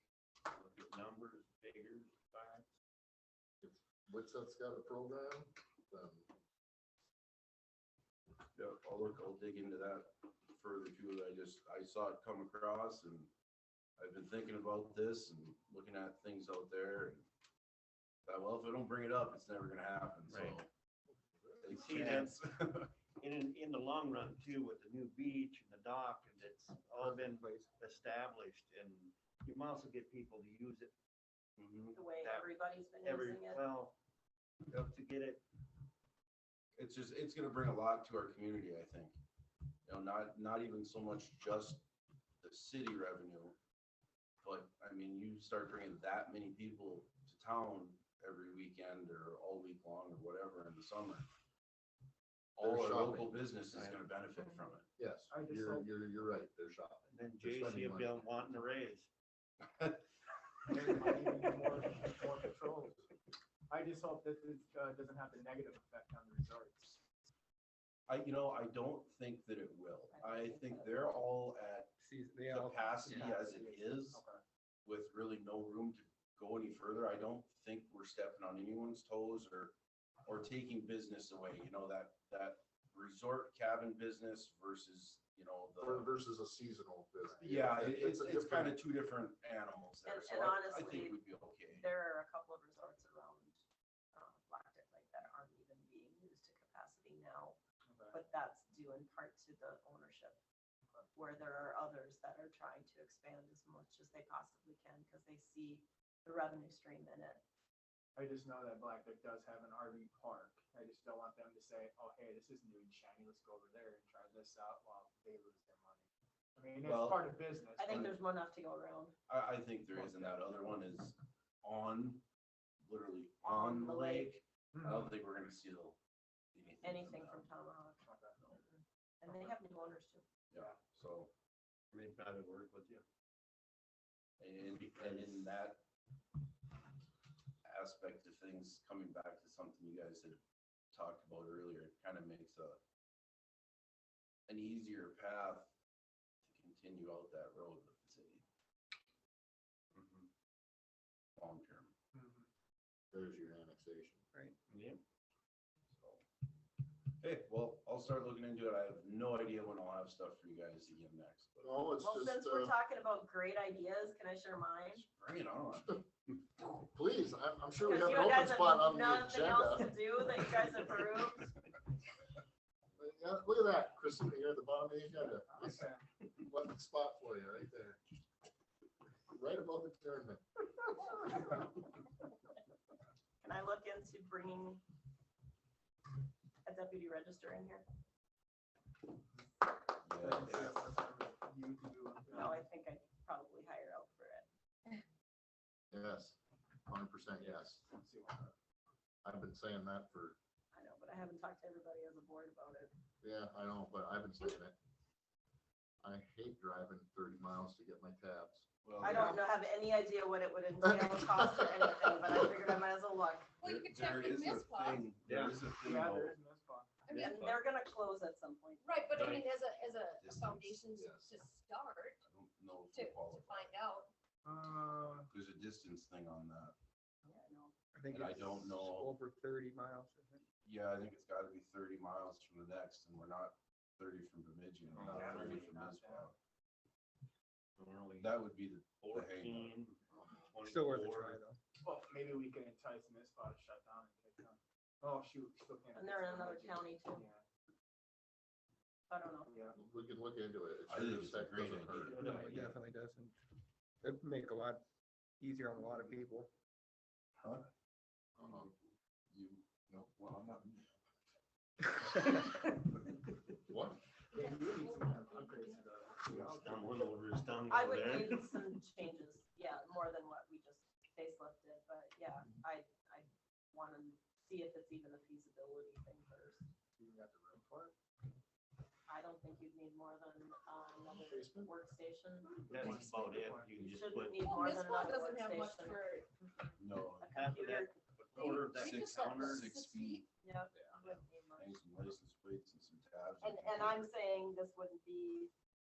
Wixot's got a program, then Yeah, I'll look, I'll dig into that further too. I just, I saw it come across and I've been thinking about this and looking at things out there. and thought, Well, if I don't bring it up, it's never gonna happen, so. Right. It's See, chance. in, in the long run too, with the new beach and the dock, and it's all been established and you might also get people to use it Mhm. the way That- everybody's been every, using it. well, up to get it, It's just, it's gonna bring a lot to our community, I think. You know, not, not even so much just the city revenue. But, I mean, you start bringing that many people to town every weekend or all week long or whatever in the summer. All They're our local shopping. business is gonna benefit from it. yes, I just you're, hope- you're, you're right, they're shopping. and then They're J.C. spending will be wanting a raise. There might even be more, more patrols. I just hope that this, uh, doesn't have a negative effect on the resorts. I, you know, I don't think that it will. I think they're all at capacity Yeah. as it is with really no room to go any further. I don't think we're stepping on anyone's toes or, or taking business away, you know, that, that resort cabin business versus, you know, Or the. Versus a seasonal business. Yeah, it- it's, a it's different- kind of two different animals there, And- so and I, I honestly, think we'd be okay. There are a couple of resorts around, um, Black Duck Lake that aren't even being used to capacity now, but that's due in part to the ownership. Where there are others that are trying to expand as much as they possibly can because they see the revenue stream in it. I just know that Black Duck does have an RV park. I just don't want them to say, oh, hey, this is new and shiny, let's go over there and try this out while they lose their money. I mean, it's Well- part of business. I think but- there's enough to go around. I, I think there is, and that other one is on, literally on On the the lake. I Mhm. don't think we're gonna steal anything anything from from that. Tomahawk. And they have new owners too. Yeah, so, Maybe that would work with you. and, and in that aspect of things, coming back to something you guys had talked about earlier, it kind of makes a an easier path to continue out that road with the city. Long term, Mhm. There's your annexation. Yeah. so. Hey, well, I'll start looking into it. I have no idea when I'll have stuff for you guys again next, but No, it's Well, since just, we're uh, talking about great ideas, can I share mine? bring it on. please, I'm, I'm sure we Because have you an open guys spot on have the nothing else to agenda. do that you guys approved. Yeah, Look at that, Christina, you're at the bottom of the agenda. This- Okay. One spot for you, right there. Right above the tournament. Can I look into bringing a deputy register in here? Yeah. You- you- No, I think I'd probably hire out for it. Yes, hundred percent, yes. I've been saying that for, I know, but I haven't talked to everybody on the board about it. yeah, I know, but I've been saying it. I hate driving thirty miles to get my tabs. Well, I don't know, have any idea what it would entail, cost or anything, but I figured I might as well look. Well, you There- could check there with is a MISPA. thing- There is a thing Yeah, there about, is no spot. I mean, And they're gonna close at some point. right, but I Right. mean, as a, as a a Distance, foundation to yes. to start, I don't know if to, it to qualifies. find out. Uh, There's a distance thing on that. Yeah, I know. I think And I it's don't know. Over thirty miles. I think. Yeah, I think it's gotta be thirty miles from the next and we're not thirty from Bemidji and we're Yeah, not thirty maybe from not Mizpah. That would be the, the hangup. Fourteen, Still worth a twenty-four. try though. well, maybe we can entice Mizpah to shut down and take them. Oh, shoot. we still can't And they're in entice another them. county too, Yeah, I don't know. Yeah. We can look into it. It I sure think as it's a heck great doesn't idea. hurt. No, it definitely doesn't. It'd make a lot easier on a lot of people. Huh? Um, You, no, well, I'm not. What? Yeah, you need some upgrades to the- Down one over his tongue I over would there. need some changes, yeah, more than what we just facelifted, but yeah, I, I wanna see if it's even a feasibility thing first. You got the room for it? I don't think you'd need more than uh, another Basement? workstation. That's about it. You can just put. Shouldn't need Well, more than MISPA another doesn't have much workstation. for, No. A half of computer, Order We Six, just got counters, six six feet, yeah, Yeah. wouldn't need much. and some license plates and some tabs. And, and I'm saying this wouldn't be,